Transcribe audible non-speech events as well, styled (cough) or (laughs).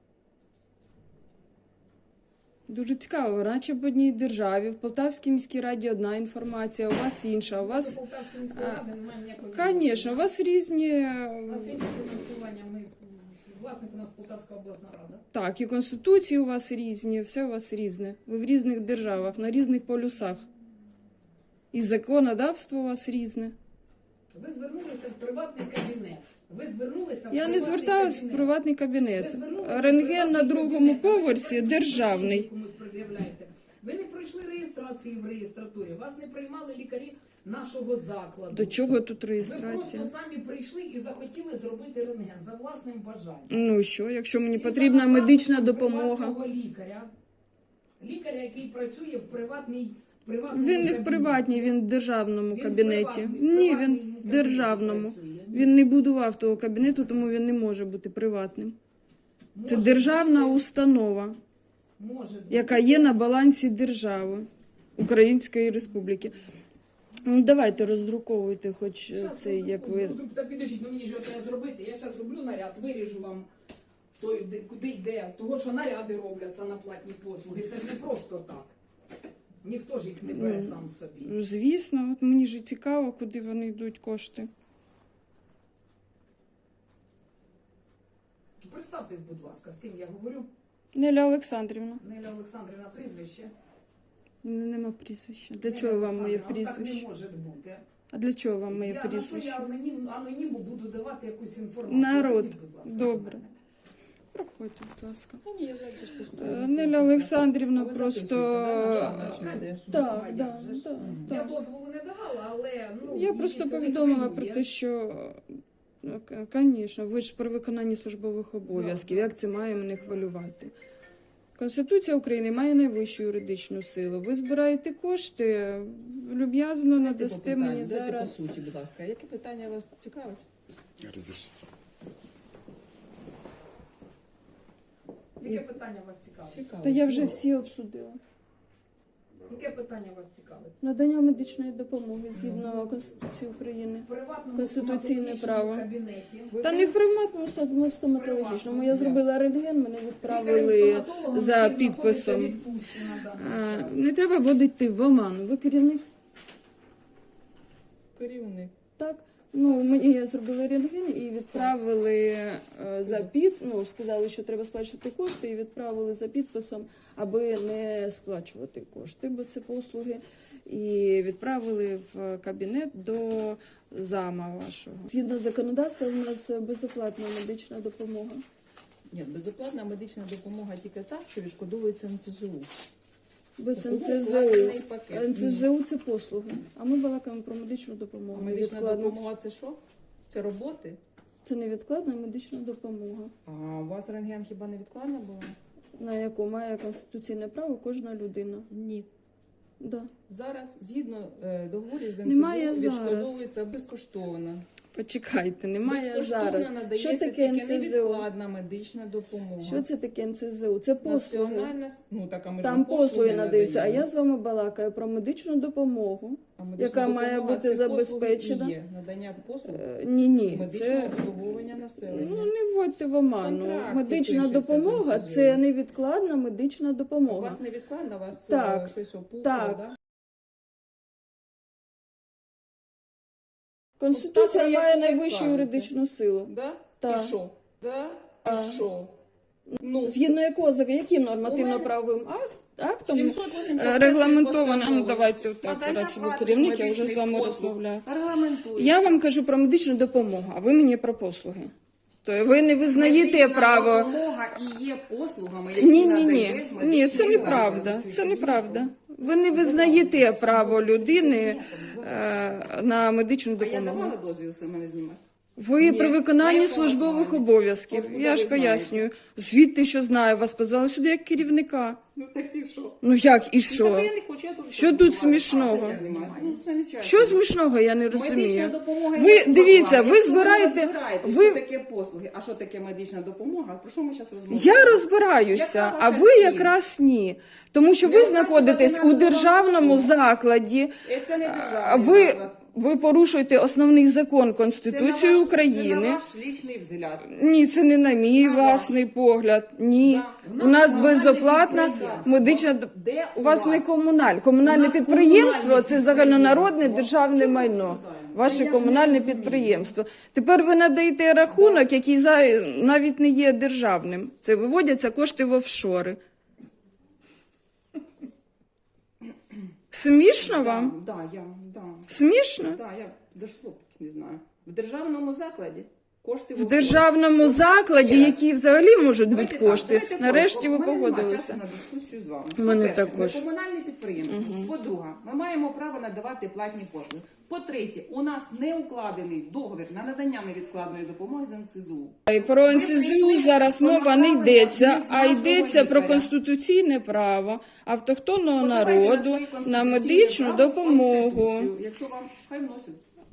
Дуже цікаво, наче в одній державі, в Полтавській міській раді одна інформація, у вас інша, у вас, звісно, у вас різні, У нас інше фінансування, ми, власник у нас Полтавська обласна рада. так, і конституції у вас різні, все у вас різне. Ви в різних державах, на різних полюсах. І законодавство у вас різне. Ви звернулися в приватний кабінет. Ви звернулися в Я не приватний зверталась в кабінет. приватний Ви кабінет. звернулися в Рентген на приватний другому кабінет, поверсі державний. комусь пред'являєте. Ви не пройшли реєстрації в реєстратурі, вас не приймали лікарі нашого закладу. До чого тут Ви реєстрація? просто самі прийшли і захотіли зробити рентген за власним бажанням. Ну що, якщо мені Чи потрібна медична допомога? приватного лікаря, лікаря, який працює в приватній приватному Він не в кабінеті. приватній, він в державному Він в кабінеті. приватній- Ні, він в кабінеті державному. працює. Він не будував того кабінету, тому він не може бути приватним. Це Може державна бути, установа, може бути. яка є на балансі держави Української Республіки. Ну, давайте роздруковуйте, хоч е, Щас, цей, ну, як ви. ну, Та підождіть, ну мені що треба зробити. Я зараз роблю наряд, виріжу вам той, де- куди йде. Того, що наряди робляться на платні послуги. Це ж не просто так. Ніхто ж їх не бере Ну, сам собі. Ну, Звісно, от мені ж цікаво, куди вони йдуть кошти. Представтесь, будь ласка, з ким я говорю. Неля Олександрівна, Неля Олександрівна прізвище. у мене нема прізвища. Для Неля чого вам моє Олександрівна, ну, прізвище? Так не може бути. А для чого вам моє я, На прізвище? що я анонім, аноніму буду давати якусь інформацію? Народ, Зайдіть, будь ласка, добре. мене. Проходьте, будь ласка. Ні, я. Е, Неля Олександрівна Ви просто. записуєте, да? Так, Ну, да, же ж. да, Я да. дозволу не давала, але ну Я просто це не повідомила про хвилює. те, що ну, звісно, ви ж при виконанні службових обов'язків. Як це має мене хвилювати? Конституція України має найвищу юридичну силу. Ви збираєте кошти, люб'язно надасте мені дайте зараз. по суті, будь ласка. Яке питання вас цікавить? Разрешите. Яке питання вас цікавить? Цікаво. Та я вже всі обсудила. Яке питання вас цікавить? Надання медичної допомоги згідно Конституції України. В приватному Конституційне стоматологічному право. кабінеті. ви Та не в приватному стоматологічному. Я зробила рентген, мене відправили Лікарем-стоматологом, за який знаходиться підписом. на А, час. Не треба вводити в оману. Ви керівник? керівник. Так. Ну, мені я зробила рентген і відправили е, за під, ну, сказали, що треба сплачувати кошти, і відправили за підписом, аби не сплачувати кошти, бо це послуги. І відправили в кабінет до зама вашого. Згідно законодавства, у нас безоплатна медична допомога. Ні, безоплатна медична допомога тільки так, що відшкодовується НСЗУ. Без НСЗУ. пакет. НСЗУ це послуги. А ми балакаємо про медичну А допомогу. медична Невідкладну. допомога це що? Це роботи? Це невідкладна медична допомога. А у вас рентген хіба не відкладна була? на яку має конституційне право кожна людина. Ні. Да. Зараз, згідно е, договорів з Немає НСЗУ, зараз. відшкодовується безкоштовно. Почекайте, немає зараз. Що таке НСЗУ? медична допомога. Що це таке НСЗУ? Це послуги. Національна... Ну, так, а ми ж Там послуги надаються. А я з вами балакаю про медичну допомогу. Яка має бути забезпечена. Є. Надання послуг Ні, ні, медичного це обслуговування населення. ну не вводьте в оману. Контракті Медична пишеться допомога це невідкладна медична У допомога. вас невідкладно, у вас Так, е, щось опухло, так. да? Конституція Так, має найвищу кажете. юридичну силу. Да? Так. І що? Да? І що? Ну, Згідно якого за яким нормативно-правовим акт, актом 781 е, регламентовано. Ну давайте. Надання Раз ви керівник, я вже з вами послуг розмовляю. Я вам кажу про медичну допомогу, а ви мені про послуги. То ви не визнаєте Медична право. допомога і є послугами, які Ні, ні, ні. Ні, це неправда. Це неправда. Ви не визнаєте право людини е, на медичну А я допомогу. давала дозвіл саме не знімати? Ви при виконанні службових обов'язків. Я ж пояснюю. Звідти, що знаю, вас позвали сюди як керівника. Ну так і що? Ну як і Ну, що? Що тут смішного? Ну. Що смішного, я не розумію. Ви дивіться, ви збираєте- ви- таке послуги, а що таке медична допомога? Про що ми зараз розмовляємо? Я розбираюся, а ви якраз ні. Тому що ви знаходитесь у державному закладі. Е, Це не державний заклад. Ви порушуєте основний закон Це на Конституцію Це України. на ваш лічний взгляд. Ні, це не на мій власний погляд. Ні. Да. У нас безоплатна підприємство. медична д- Де у вас не комуналь. Комунальне У нас підприємство комунальне це загальнонародне підприємство. державне Чому ми майно. обсуждаємо? Ваше комунальне підприємство. Тепер ви надаєте рахунок, який за навіть не є державним. Це виводяться кошти в офшори. (laughs) Смішно вам? Да, я. Смішно? Да, я держслов таки не знаю. В державному закладі кошти В державному закладі, які взагалі можуть бути так, кошти. Нарешті ви погодилися. У мене також. Підприємство. Мгм. По-друге, ми маємо право надавати платні послуги. По-третє, у нас не укладений договір на надання невідкладної допомоги з НСЗУ. Про НСЗУ зараз мова не йдеться, а йдеться про конституційне право автохтонного народу на медичну допомогу. Якщо вам хай вносять